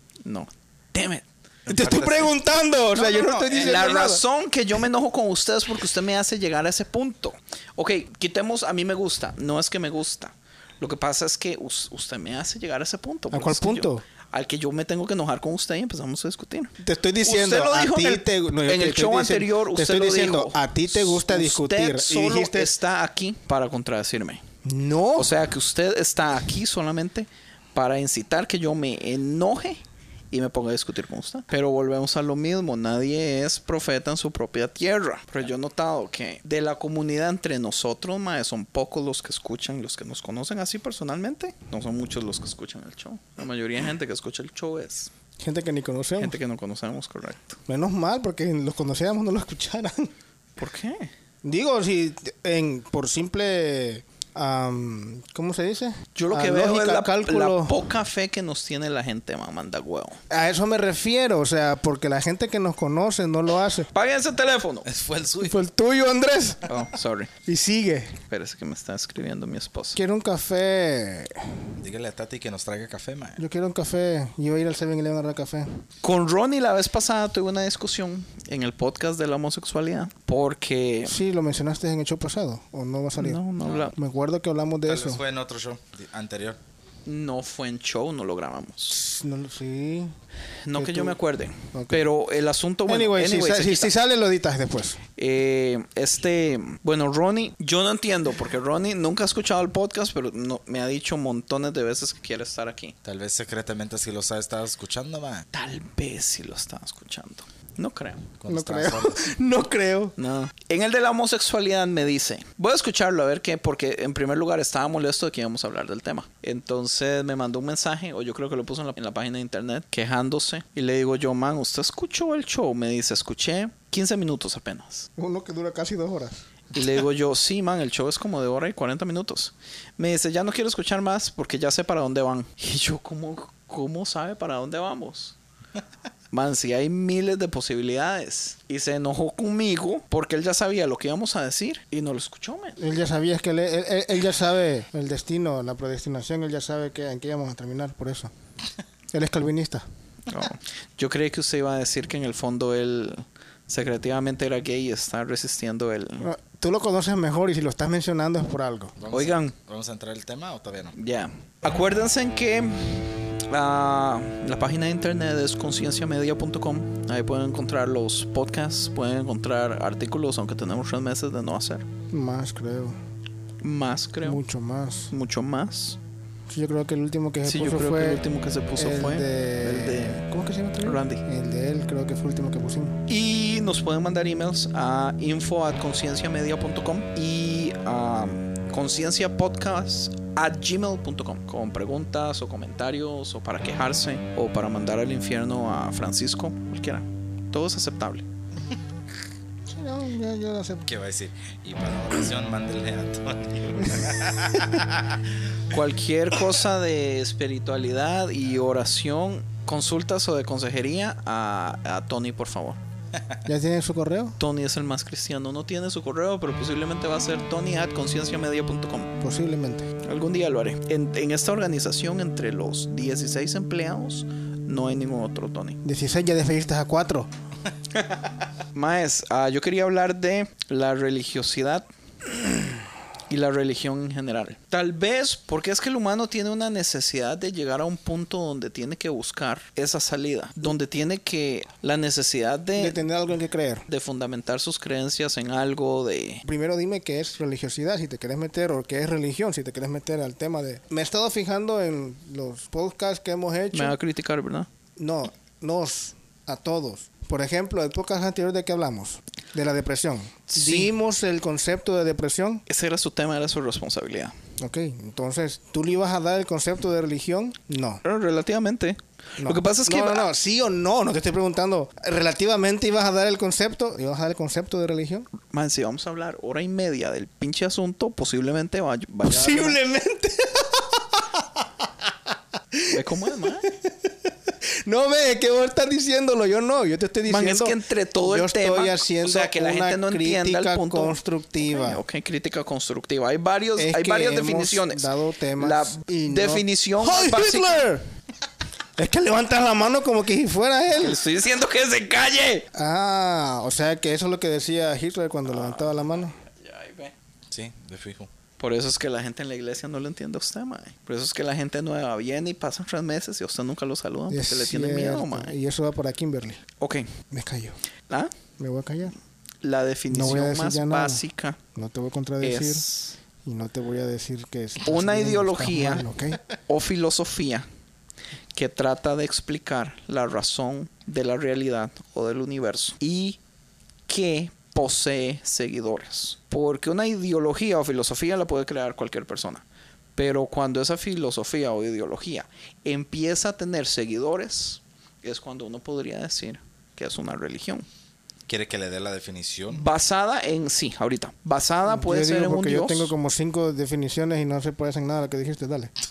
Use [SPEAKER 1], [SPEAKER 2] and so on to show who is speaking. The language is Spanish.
[SPEAKER 1] No. Damn it.
[SPEAKER 2] Te estoy preguntando, o sea, yo no estoy diciendo
[SPEAKER 1] eh, La
[SPEAKER 2] nada.
[SPEAKER 1] razón que yo me enojo con ustedes porque usted me hace llegar a ese punto. Ok, quitemos, a mí me gusta, no es que me gusta. Lo que pasa es que us- usted me hace llegar a ese punto. porque
[SPEAKER 2] cuál
[SPEAKER 1] es que yo-
[SPEAKER 2] punto?
[SPEAKER 1] al que yo me tengo que enojar con usted y empezamos a discutir.
[SPEAKER 2] Te estoy diciendo,
[SPEAKER 1] Usted lo
[SPEAKER 2] a
[SPEAKER 1] dijo
[SPEAKER 2] ti
[SPEAKER 1] en el-
[SPEAKER 2] te, no, yo
[SPEAKER 1] en
[SPEAKER 2] te
[SPEAKER 1] el
[SPEAKER 2] estoy
[SPEAKER 1] show
[SPEAKER 2] diciendo-
[SPEAKER 1] anterior,
[SPEAKER 2] te
[SPEAKER 1] usted
[SPEAKER 2] estoy
[SPEAKER 1] lo
[SPEAKER 2] diciendo,
[SPEAKER 1] dijo.
[SPEAKER 2] a ti te gusta
[SPEAKER 1] Usted
[SPEAKER 2] discutir y
[SPEAKER 1] solo
[SPEAKER 2] dijiste,
[SPEAKER 1] está aquí para contradecirme.
[SPEAKER 2] no,
[SPEAKER 1] O sea, que usted está aquí solamente para incitar que yo me enoje y me ponga a discutir con usted. Pero volvemos a lo mismo, nadie es profeta en su propia tierra. Pero yo he notado que de la comunidad entre nosotros, mae, son pocos los que escuchan, los que nos conocen así personalmente. No son muchos los que escuchan el show. La mayoría de gente que escucha el show es
[SPEAKER 2] gente que ni conocemos.
[SPEAKER 1] gente que no conocemos, correcto.
[SPEAKER 2] Menos mal, porque los conociéramos no lo escucharan.
[SPEAKER 1] ¿Por qué?
[SPEAKER 2] Digo, si en, por simple, am, ¿cómo se dice?
[SPEAKER 1] Yo lo que
[SPEAKER 2] Ah,
[SPEAKER 1] veo
[SPEAKER 2] lógica,
[SPEAKER 1] es la,
[SPEAKER 2] cálculo.
[SPEAKER 1] la poca fe que nos tiene la gente, mamanda huevo.
[SPEAKER 2] A eso me refiero, o sea, porque la gente que nos conoce no lo hace.
[SPEAKER 1] Paguen ese teléfono.
[SPEAKER 3] Fue el suyo.
[SPEAKER 2] Fue el tuyo, Andrés.
[SPEAKER 1] Oh, sorry.
[SPEAKER 2] Y sigue.
[SPEAKER 1] Espérese que me está escribiendo mi esposa.
[SPEAKER 2] Quiero un café.
[SPEAKER 3] Dígale a Tati que nos traiga café, mae.
[SPEAKER 2] Yo quiero un café. Yo voy a ir al 7-Eleven a agarrar café.
[SPEAKER 1] Con Ronnie la vez pasada tuve una discusión en el podcast de la homosexualidad porque...
[SPEAKER 2] Sí, lo mencionaste en el show pasado. ¿O no va a salir?
[SPEAKER 1] No, no, habla-
[SPEAKER 2] Me acuerdo que hablamos de
[SPEAKER 3] Tal
[SPEAKER 2] eso.
[SPEAKER 3] vez fue en otro show di- anterior.
[SPEAKER 1] no fue en show, no lo grabamos.
[SPEAKER 2] No lo- sí.
[SPEAKER 1] No
[SPEAKER 2] Que
[SPEAKER 1] que, yo
[SPEAKER 2] tú-
[SPEAKER 1] me acuerde.
[SPEAKER 2] Ok.
[SPEAKER 1] Pero el asunto... Bueno,
[SPEAKER 2] anyway, si,
[SPEAKER 1] anyway,
[SPEAKER 2] sa-
[SPEAKER 1] se
[SPEAKER 2] si-
[SPEAKER 1] quita.
[SPEAKER 2] si sale, lo editas después.
[SPEAKER 1] Eh, este, bueno, Ronnie, yo no entiendo porque Ronnie nunca ha escuchado el podcast, pero no, me ha dicho montones de veces que quiere estar aquí.
[SPEAKER 3] Tal vez secretamente si los ha estado escuchando, mae.
[SPEAKER 1] Tal vez si lo estaba escuchando. No creo.
[SPEAKER 3] Cuando
[SPEAKER 2] no
[SPEAKER 3] estaban
[SPEAKER 2] creo.
[SPEAKER 3] solos.
[SPEAKER 2] no creo.
[SPEAKER 1] No. En el de la homosexualidad me dice, voy a escucharlo a ver qué, porque en primer lugar estaba molesto de que íbamos a hablar del tema. Entonces me mandó un mensaje, o yo creo que lo puso en la, en la página de internet, quejándose. Y le digo yo, man, ¿usted escuchó el show? Me dice, escuché 15 minutos apenas.
[SPEAKER 2] Uno que dura casi dos horas.
[SPEAKER 1] Y le digo yo, sí, man, el show es como de hora y 40 minutos. Me dice, ya no quiero escuchar más porque ya sé para dónde van. Y yo, ¿cómo, cómo sabe para dónde vamos? Man, si hay miles de posibilidades. Y se enojó conmigo porque él ya sabía lo que íbamos a decir y no lo escuchó, man.
[SPEAKER 2] Él ya sabía es que él, él- él- él ya sabe el destino, la predestinación. Él ya sabe que, en qué íbamos a terminar, por eso. Él es calvinista.
[SPEAKER 1] No. Yo creí que usted iba a decir que en el fondo él secretivamente era gay y está resistiendo el...
[SPEAKER 2] No, Ah, Tú lo conoces mejor y si lo estás mencionando es por algo.
[SPEAKER 3] Vamos a-
[SPEAKER 1] Oigan.
[SPEAKER 3] ¿Vamos a entrar al tema o todavía no?
[SPEAKER 1] Ya. Acuérdense en que ah, la página de internet es concienciamedia.com. Ahí pueden encontrar los podcasts, pueden encontrar artículos, aunque tenemos tres meses de no hacer.
[SPEAKER 2] Más, creo.
[SPEAKER 1] Más, creo. Mucho,
[SPEAKER 2] Mucho más.
[SPEAKER 1] más.
[SPEAKER 2] Sí, yo creo que el último que se
[SPEAKER 1] Sí, yo
[SPEAKER 2] puso
[SPEAKER 1] creo
[SPEAKER 2] fue.
[SPEAKER 1] que el último que se puso
[SPEAKER 2] el
[SPEAKER 1] fue
[SPEAKER 2] de-
[SPEAKER 1] el de...
[SPEAKER 2] ¿Cómo que se llama? también?
[SPEAKER 1] Randy.
[SPEAKER 2] El de él, creo que fue el último que pusimos.
[SPEAKER 1] Y nos pueden mandar emails a info@concienciamedia.com y a concienciapodcast@gmail.com con preguntas o comentarios o para quejarse o para mandar al infierno a Francisco, cualquiera. Todo es aceptable.
[SPEAKER 2] Sí, no, ya, ya lo sé.
[SPEAKER 3] ¿Qué va a decir? Y para oración, mándele a Antonio.
[SPEAKER 1] Cualquier cosa de espiritualidad y oración, consultas o de consejería a, a Tony, por favor.
[SPEAKER 2] ¿Ya tienen su correo?
[SPEAKER 1] Tony es el más cristiano. No tiene su correo, pero posiblemente va a ser tony@concienciamedia.com.
[SPEAKER 2] Posiblemente.
[SPEAKER 1] Algún día lo haré. En, en esta organización, entre los 16 empleados, no hay ningún otro Tony.
[SPEAKER 2] 16 ya despediste a 4.
[SPEAKER 1] Maes, ah, yo quería hablar de la religiosidad y la religión en general. Tal vez porque es que el humano tiene una necesidad de llegar a un punto donde tiene que buscar esa salida, donde tiene que la necesidad
[SPEAKER 2] De
[SPEAKER 1] de,
[SPEAKER 2] tener algo en que creer.
[SPEAKER 1] de fundamentar sus creencias en algo, de...
[SPEAKER 2] Primero dime qué es religiosidad, si te quieres meter, o qué es religión, si te quieres meter al tema de... Me he estado fijando en los podcasts que hemos hecho.
[SPEAKER 1] Me va a criticar, ¿verdad?
[SPEAKER 2] No, nos, a todos. Por ejemplo, el podcast anterior de que hablamos, de la depresión.
[SPEAKER 1] Sí.
[SPEAKER 2] Dimos el concepto de depresión.
[SPEAKER 1] Ese era su tema, era su responsabilidad.
[SPEAKER 2] Ok, entonces, ¿tú le ibas a dar el concepto de religión? No.
[SPEAKER 1] Pero relativamente.
[SPEAKER 2] No.
[SPEAKER 1] Lo que pasa es que...
[SPEAKER 2] No, no, no, sí o no, no te estoy preguntando. ¿Relativamente ibas a dar el concepto? ¿Ibas a dar el concepto de religión?
[SPEAKER 1] Man, si vamos a hablar hora y media del pinche asunto, posiblemente vaya. vaya
[SPEAKER 2] Posiblemente.
[SPEAKER 1] Ve ¿Cómo es, man?
[SPEAKER 2] No ve, es que vos estás diciéndolo, yo no, yo te estoy diciendo.
[SPEAKER 1] Man, es que entre todo
[SPEAKER 2] yo
[SPEAKER 1] el tema,
[SPEAKER 2] estoy haciendo
[SPEAKER 1] o sea, que la
[SPEAKER 2] una
[SPEAKER 1] gente no entienda
[SPEAKER 2] crítica
[SPEAKER 1] el punto
[SPEAKER 2] constructiva.
[SPEAKER 1] Ok, ok, crítica constructiva. Hay varios,
[SPEAKER 2] Es
[SPEAKER 1] hay
[SPEAKER 2] que
[SPEAKER 1] varias
[SPEAKER 2] hemos
[SPEAKER 1] definiciones.
[SPEAKER 2] dado temas
[SPEAKER 1] la
[SPEAKER 2] y no-
[SPEAKER 1] definición
[SPEAKER 2] ¡Heil
[SPEAKER 1] básica-
[SPEAKER 2] Hitler! Es que levantas la mano como que si fuera
[SPEAKER 1] Le
[SPEAKER 2] él.
[SPEAKER 1] estoy diciendo que se calle.
[SPEAKER 2] Ah, o sea que eso es lo que decía Hitler
[SPEAKER 1] Ah,
[SPEAKER 2] cuando levantaba la mano.
[SPEAKER 3] Sí, de fijo.
[SPEAKER 1] Por eso es que la gente en la iglesia no lo entiende a usted, mae. Por eso es que la gente nueva viene y pasan tres meses y a usted nunca lo saluda porque
[SPEAKER 2] Es
[SPEAKER 1] le tiene
[SPEAKER 2] cierto.
[SPEAKER 1] miedo, mae.
[SPEAKER 2] Y eso va para Kimberly.
[SPEAKER 1] Ok.
[SPEAKER 2] Me callo.
[SPEAKER 1] ¿Ah?
[SPEAKER 2] Me voy a callar.
[SPEAKER 1] La
[SPEAKER 2] No voy a
[SPEAKER 1] definición
[SPEAKER 2] decir ya
[SPEAKER 1] más
[SPEAKER 2] nada.
[SPEAKER 1] básica
[SPEAKER 2] No te voy a contradecir
[SPEAKER 1] es...
[SPEAKER 2] y no te voy a decir que es
[SPEAKER 1] una ideología
[SPEAKER 2] ¿ok?
[SPEAKER 1] o filosofía que trata de explicar la razón de la realidad o del universo y que posee seguidores. Porque una ideología o filosofía la puede crear cualquier persona. Pero cuando esa filosofía o ideología empieza a tener seguidores, es cuando uno podría decir que es una religión.
[SPEAKER 3] ¿Quiere que le dé la definición?
[SPEAKER 1] Basada en sí, ahorita. Basada puede
[SPEAKER 2] yo
[SPEAKER 1] ser
[SPEAKER 2] digo
[SPEAKER 1] en un
[SPEAKER 2] porque yo
[SPEAKER 1] dios.
[SPEAKER 2] tengo como cinco definiciones y no se parecen nada a lo que dijiste, dale.